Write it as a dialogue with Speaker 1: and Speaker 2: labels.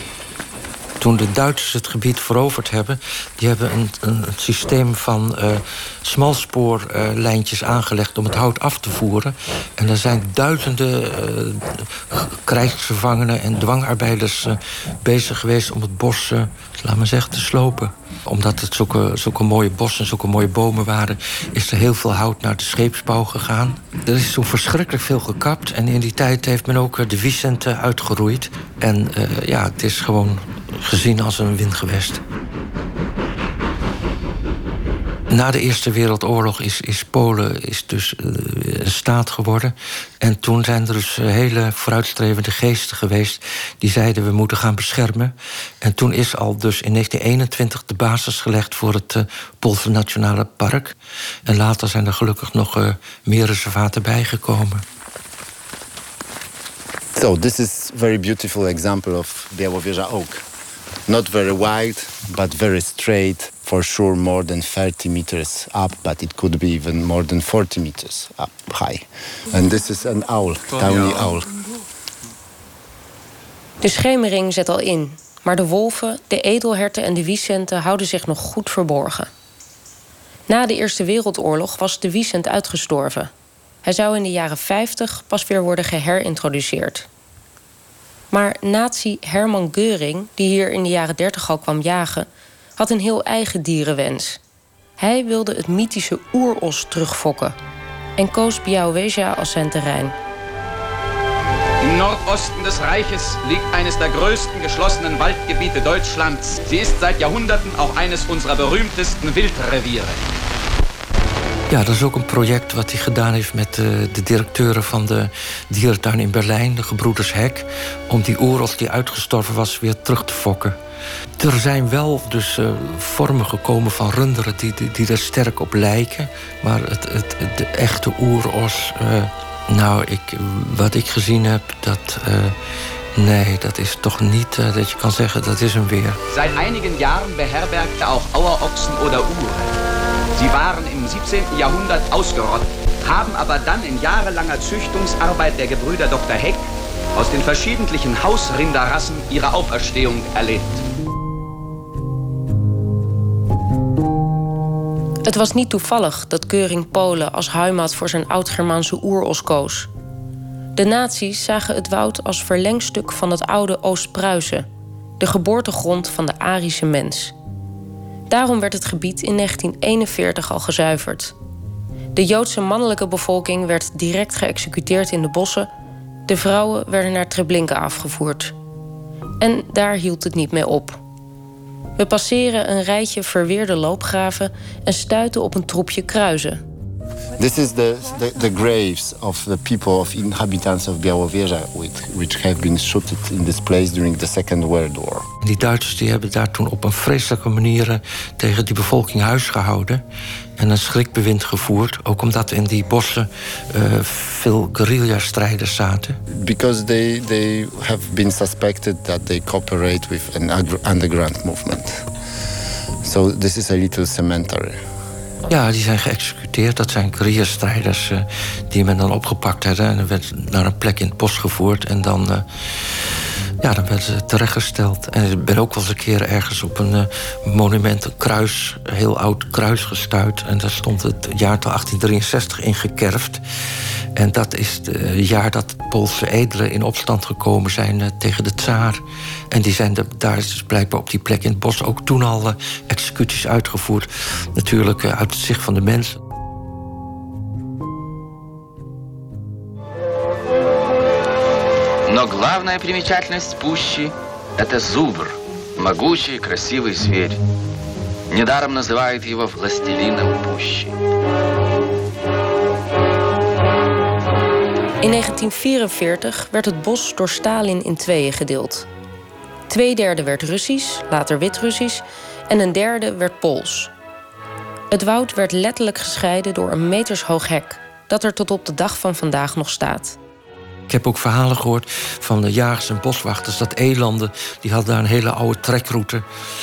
Speaker 1: toen de Duitsers het gebied veroverd hebben... die hebben een, een systeem van uh, smalspoorlijntjes aangelegd... om het hout af te voeren. En er zijn duizenden uh, krijgsgevangenen en dwangarbeiders bezig geweest... om het bos, laat maar zeggen, te slopen. Omdat het zulke, zulke mooie bossen en zulke mooie bomen waren... is er heel veel hout naar de scheepsbouw gegaan. Er is zo verschrikkelijk veel gekapt. En in die tijd heeft men ook de Vicente uitgeroeid. En ja, het is gewoon gezien als een windgewest. Na de Eerste Wereldoorlog is, is Polen is dus uh, een staat geworden. En toen zijn er dus hele vooruitstrevende geesten geweest... die zeiden we moeten gaan beschermen. En toen is al dus in 1921 de basis gelegd voor het uh, Poolse Nationale Park. En later zijn er gelukkig nog uh, meer reservaten bijgekomen.
Speaker 2: So this is very beautiful example of Białowieża oak. Not very wide, but very straight. For sure, more than 30 meters up, but it could be even more than 40 meters up high. And this is an owl, tawny owl.
Speaker 3: De schemering zet al in, maar de wolven, de edelherten en de wiesenten houden zich nog goed verborgen. Na de Eerste Wereldoorlog was de wiesent uitgestorven. Hij zou in de jaren 50 pas weer worden geherintroduceerd. Maar nazi Herman Geuring, die hier in de jaren 30 al kwam jagen, had een heel eigen dierenwens. Hij wilde het mythische oeros terugfokken en koos Białowieża als zijn terrein.
Speaker 4: Im Nordosten des Reiches liegt eines der größten geschlossenen Waldgebiete Deutschlands. Sie ist seit Jahrhunderten auch eines unserer berühmtesten Wildreviere.
Speaker 1: Ja, dat is ook een project wat hij gedaan heeft met de, de directeuren van de dierentuin in Berlijn, de gebroeders Hek, om die oorlog die uitgestorven was weer terug te fokken. Er zijn wel dus uh, vormen gekomen van runderen die, die, die, er sterk op lijken. Maar het, het, de echte oeros, uh, nou, ik, wat ik gezien heb, dat. Nee, dat is toch niet dat je kan zeggen dat is hem weer.
Speaker 4: Seit einigen Jahren beherbergt er auch Auerochsen oder Uhren. Sie waren im 17. Jahrhundert ausgerottet, haben aber dann in jahrelanger Züchtungsarbeit der Gebrüder Dr. Heck aus den verschiedentlichen Hausrinderrassen ihre Auferstehung erlebt.
Speaker 3: Het was niet toevallig dat Keuring Polen als heimat voor zijn oud-Germaanse oeros koos. De nazi's zagen het woud als verlengstuk van het oude Oost-Pruisen, de geboortegrond van de Arische mens. Daarom werd het gebied in 1941 al gezuiverd. De Joodse mannelijke bevolking werd direct geëxecuteerd in de bossen. De vrouwen werden naar Treblinka afgevoerd. En daar hield het niet mee op. We passeren een rijtje verweerde loopgraven en stuiten op een troepje kruizen.
Speaker 2: This is the, the, the, graves of the people, of inhabitants of Białowieża, which have been shot in this place during the Second World War.
Speaker 1: Die Duitsers die hebben daar toen op een vreselijke manier eh, tegen die bevolking huis gehouden. En een schrikbewind gevoerd, ook omdat in die bossen uh, veel guerrilla-strijders zaten.
Speaker 2: Because they, they have been suspected that they cooperate with an underground movement. So this is a little cemetery
Speaker 1: Ja, die zijn geëxecuteerd. Dat zijn guerrilla-strijders uh, die men dan opgepakt hebben. En werd naar een plek in het bos gevoerd. En dan, uh, ja, dan werden ze terechtgesteld. En ik ben ook wel eens een keer ergens op een uh, monument, een kruis, een heel oud kruis gestuurd. En daar stond het jaartal 1863 in gekerfd. En dat is het jaar dat Poolse edelen in opstand gekomen zijn eh, tegen de tsaar. En die zijn de, daar is blijkbaar op die plek in het bos ook toen al eh, executies uitgevoerd. Natuurlijk eh, uit het zicht van de mensen.
Speaker 5: Но главная примечательность пущи – это зубр, могучий красивый зверь. Недаром называют его властелином пущи.
Speaker 3: In 1944 werd het bos door Stalin in tweeën gedeeld. Twee derde werd Russisch, later Wit-Russisch, en een derde werd Pools. Het woud werd letterlijk gescheiden door een metershoog hek, dat er tot op de dag van vandaag nog staat.
Speaker 1: Ik heb ook verhalen gehoord van de jagers en boswachters dat elanden, die hadden daar een hele oude trekroute.